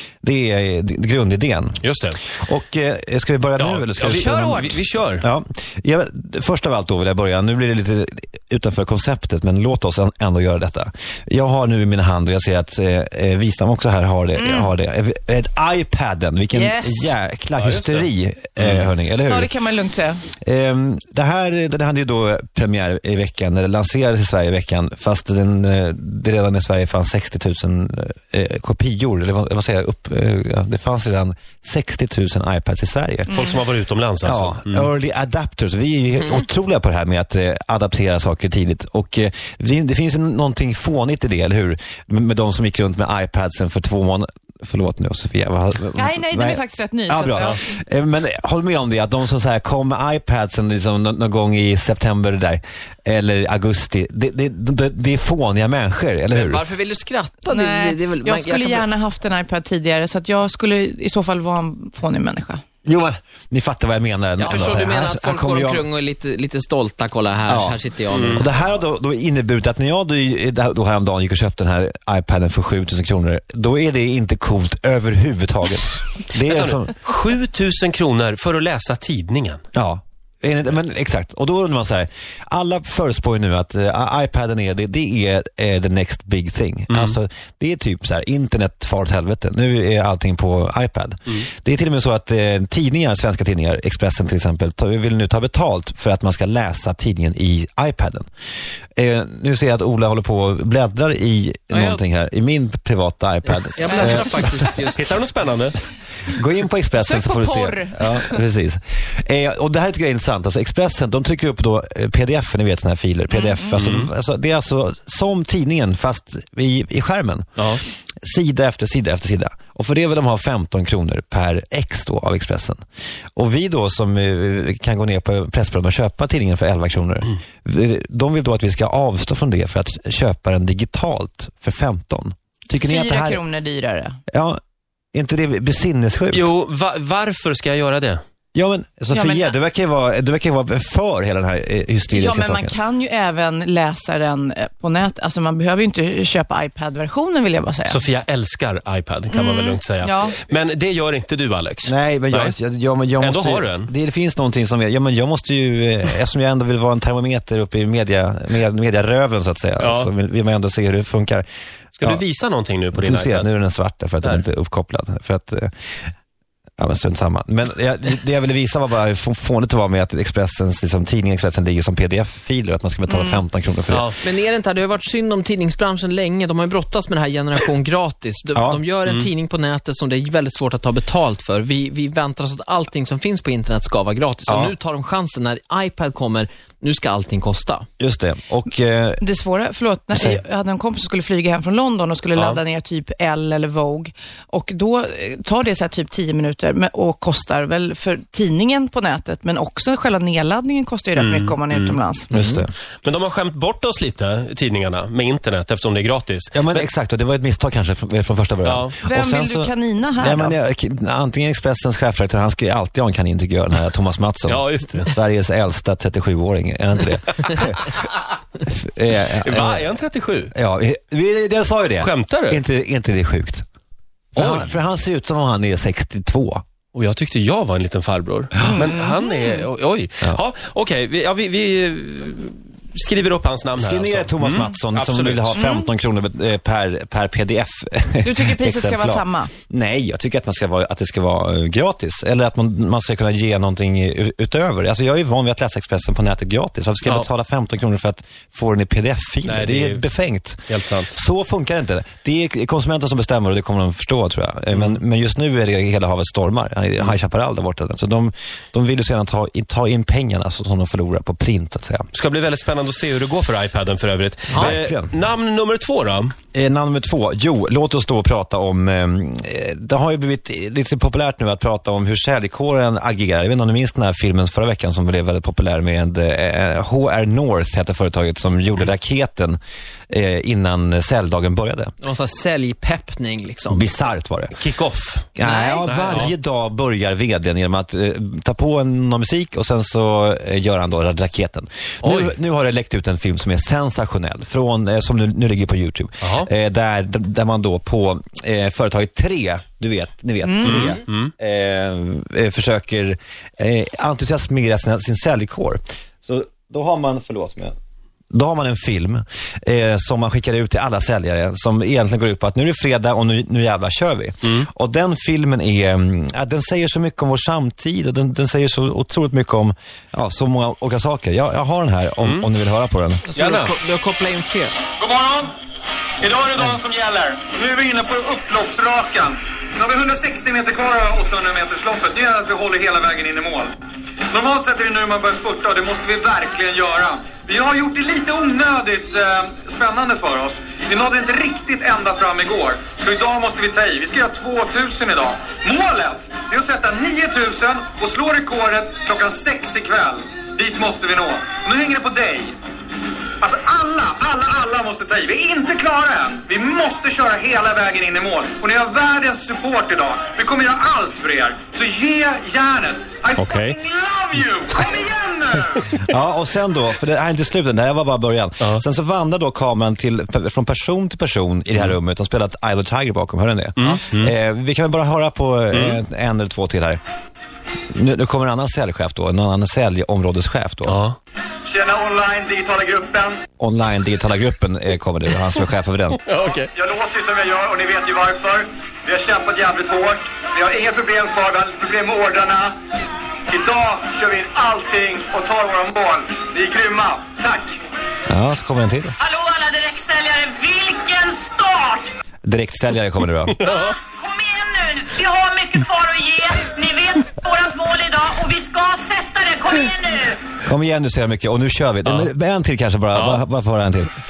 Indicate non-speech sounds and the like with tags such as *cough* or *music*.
Det är eh, d- grundidén. Just det. Och eh, ska vi börja nu eller ska ja, vi vi, köra någon- vi, vi kör. Ja, jag, vet- först av allt då vill jag börja, nu blir det lite utanför konceptet, men låt oss en- ändå göra detta. Jag har nu i min hand, och jag ser att eh, eh, Wistam också här har det, har det. Eh, Ett iPaden, vilken Yes. jäkla Ja, just det. Mm. hysteri, eh, hörni, eller hur? det kan man lugnt säga. Ehm, det här den hade ju då premiär i veckan, eller lanserades i Sverige i veckan, fast den, eh, det redan i Sverige fanns 60 000 eh, kopior, eller vad, vad säger jag, upp, eh, ja, det fanns redan 60 000 iPads i Sverige. Folk som har varit utomlands alltså. Ja, Mm. early adapters. Vi är ju otroliga på det här med att eh, adaptera saker tidigt. Och eh, det, det finns en- någonting fånigt i det, eller hur? Med, med de som gick runt med iPadsen för två månader. Förlåt nu Sofia. vad- Nej, nej, den är faktiskt rätt ny. Ja, så bra. att, Eh, Men eh, håll med om det, att de som så här kom med iPadsen liksom nå- någon gång i september där, eller augusti, det, det, det, det är fåniga människor, eller hur? Varför vill du skratta? Det- Nej, det- det är väl- man- jag skulle kan- gärna haft en iPad tidigare, så att jag skulle i så fall vara en fånig människa. Jo, men ni fattar vad jag menar. Jag Alltså, förstår, du här- menar här att folk kommer går jag- omkring och är lite, lite stolta. Kolla här, Ja. Mm. här sitter jag. Och det här har då, då inneburit att när jag då, då häromdagen gick och köpte den här iPaden för 7000 kronor, då är det inte coolt överhuvudtaget. Det är som, 7 000 kronor för att läsa tidningen. ja. Enligt- Men exakt, och då undrar man så här. Alla förutspår ju nu att eh, iPaden är, det, det är eh, the next big thing. Alltså, det är typ så här, internet far åt helvete. Nu är allting på iPad. Det är till och med så att eh, tidningar, svenska tidningar, Expressen till exempel, tar- vill nu ta betalt för att man ska läsa tidningen i iPaden. Eh, nu ser jag att Ola håller på och bläddrar i jag- någonting här, i min privata iPad. Jag Eh. bläddrar *laughs* faktiskt just Hittar du något spännande? Gå in på Expressen så Sök får på du se. porr. Ja, precis. Eh, och det här tycker jag är intressant. Alltså Expressen, de trycker upp då eh, pdf, ni vet sådana här filer. Mm, Pdf, Alltså, alltså, det är alltså som tidningen fast i, i skärmen. Ja. Sida efter sida efter sida. Och för det vill de ha 15 kronor per ex då av Expressen. Och vi då som eh, kan gå ner på Pressbyrån och köpa tidningen för 11 kronor. Mm. vi- De vill då att vi ska avstå från det för att köpa den digitalt för 15. Tycker ni att det Fyra här... kronor dyrare. Ja, Är inte det besinnessjukt? Jo, va- varför ska jag göra det? Ja, men Sofia, Ja, men- du, verkar ju vara, du verkar ju vara för hela den här eh, hysteriska Ja, men saken. man kan ju även läsa den eh, på nätet. Alltså man behöver ju inte köpa iPad-versionen vill jag bara säga. Sofia älskar iPad, kan man väl lugnt säga. ja. Men det gör inte du, Alex. Nej, men jag, Nej. Jag, ja, men jag Ändå måste ju, har du en. Det finns någonting som jag, ja, men jag måste ju, eh, eftersom jag ändå vill vara en termometer uppe i media, med, mediaröven så att säga, Ja. så vill, vill man ändå se hur det funkar. Ska ja. du visa någonting nu på din Du ser, iPad? nu är den svart där för att den inte är uppkopplad. För att, eh, ja men strunt samma. Men jag, det jag ville visa var bara hur få- fånigt det var med att Expressens, liksom, tidningen Expressen ligger som pdf-filer och att man ska Mm. betala 15 kronor för det. Ja. Men är det inte, här- det har varit synd om tidningsbranschen länge. De har ju brottats med den här generation gratis. De, Ja. Mm. de gör en tidning på nätet som det är väldigt svårt att ta betalt för. Vi, vi väntar oss att allting som finns på internet ska vara gratis. Ja. Och nu tar de chansen när iPad kommer. Nu ska allting kosta. Just det. Och, eh, Det svåra, förlåt, Säg. när jag hade en kompis som skulle flyga hem från London och skulle Ja. ladda ner typ Elle eller Vogue. Och då eh, tar det så här typ 10 minuter men- och kostar väl för tidningen på nätet, men också själva nedladdningen kostar Mm, ju rätt mycket om man är utomlands. just det. Men de har skämt bort oss lite, tidningarna, med internet, eftersom det är gratis. Ja men, exakt, och det var ett misstag kanske från, från första början. Ja. Vem och sen vill du så- kanina här Nej, då? men jag, antingen Expressens chefredaktör, han ska ju alltid ha en kanin tycker jag, den här Thomas Mattsson. Ja, just det. Sveriges äldsta 37-åring, är han inte *laughs* det? Eh, eh, Va, är han 37? Ja, vi- vi, jag sa ju det. Skämtar du? Inte, inte det är sjukt? För Oj. han, för han ser ut som om han är 62. Och jag tyckte jag var en liten farbror. Men han är... o- Oj. Ja. Okej, vi, ja, vi, vi eh, skriver upp hans namn här. Skriv ner alltså. Thomas Mattsson som absolut. vill ha 15 kronor eh, per, per pdf. Mm. Du tycker priset ska exemplar. vara samma? Nej, jag tycker att, man ska vara, att det ska vara eh, gratis. Eller att man, man ska kunna ge någonting eh, utöver. Alltså, jag är ju van vid att läsa Expressen på nätet gratis. Varför ska jag Ja. betala 15 kronor för att få den i pdf-fil? Nej, Det, det är är ju- befängt. Helt sant. Så funkar det inte. Det är konsumenten som bestämmer och det kommer de förstå tror jag. Eh, Men, Mm. men just nu är det hela havet stormar. High Chaparral där borta. Så de, de vill ju sedan ta, ta in pengarna så- som de förlorar på print så att säga. ska bli väldigt spännande att se hur det går för iPaden för övrigt. Eh, Verkligen. namn nummer två då? Eh, namn nummer två. Jo, låt oss då prata om... Eh, det har ju blivit eh, lite populärt nu att prata om hur säljkåren agerar. Jag vet inte om ni minns den här filmen förra veckan som blev väldigt populär med eh, HR North, hette företaget som gjorde raketen eh, innan säljdagen började. Det var en sån här säljpeppning liksom. Bisarrt var det. Kick-off. Ja, Nej. ja, Nej, varje dag börjar vdn genom att eh, ta på en, någon musik och sen så eh, gör han då raketen. Nu, nu har det läckt ut en film som är sensationell, från, eh, som nu, nu ligger på YouTube. Jaha. Eh, där, där man då på eh, företaget Tre, du vet, ni vet, Mm. Tre, Eh, eh, försöker eh, entusiasmera sina, sin säljkår. Så då har man, förlåt mig, då har man en film eh, som man skickar ut till alla säljare som egentligen går ut på att nu är det fredag och nu, nu jävlar kör vi. Och den filmen är, mm, ja, den säger så mycket om vår samtid och den, den säger så otroligt mycket om ja, så många olika saker. Jag, jag har den här om, om ni vill höra på den. Du Gärna. har, ko- du har kopplat in fel. God morgon! Idag är det dagen som gäller. Nu är vi inne på upploppsrakan. Nu har vi 160 meter kvar av 800 metersloppet. Det gäller att vi håller hela vägen in i mål. Normalt sett är det nu man börjar spurta och det måste vi verkligen göra. Vi har gjort det lite onödigt eh, spännande för oss. Vi nådde inte riktigt ända fram igår. Så idag måste vi ta i. Vi ska göra 2000 idag. Målet är att sätta 9000 och slå rekordet klockan 6 ikväll. Dit måste vi nå. Nu hänger det på dig. Alltså alla, alla, alla måste ta i. Vi är inte klara än. Vi måste köra hela vägen in i mål. Och ni har världens support idag. Vi kommer göra allt för er. Så ge järnet. I Okej. fucking love you! Kom igen nu! Ja, och sen då, för det här är inte slutet, det här var bara början. Ja. Sen så vandrar då kameran till, från person till person i det Mm. här rummet. De spelat Isle of Tiger bakom, hör ni det? Eh, vi kan väl bara höra på eh, Mm. en eller två till här. Nu, nu kommer en annan säljchef då, en annan säljområdeschef då. Ja. Tjena online, digitala gruppen. Online digitala gruppen eh, kommer nu, han som är chef över den. Jag låter ju som jag gör och ni vet ju varför. Vi har kämpat jävligt hårt. Vi har inga problem kvar, vi har lite problem med ordrarna. Idag kör vi in allting och tar våra mål. Ni är grymma. Tack! Ja, så kommer en till. Hallå alla direktsäljare, vilken start! Direktsäljare kommer nu då. Kom igen nu, vi har mycket kvar att ge. Ni vet vårt mål idag och vi ska sätta det. Kom igen nu! Kom igen nu ser jag mycket och nu kör vi. Men En till kanske bara, bara, bara få höra en till.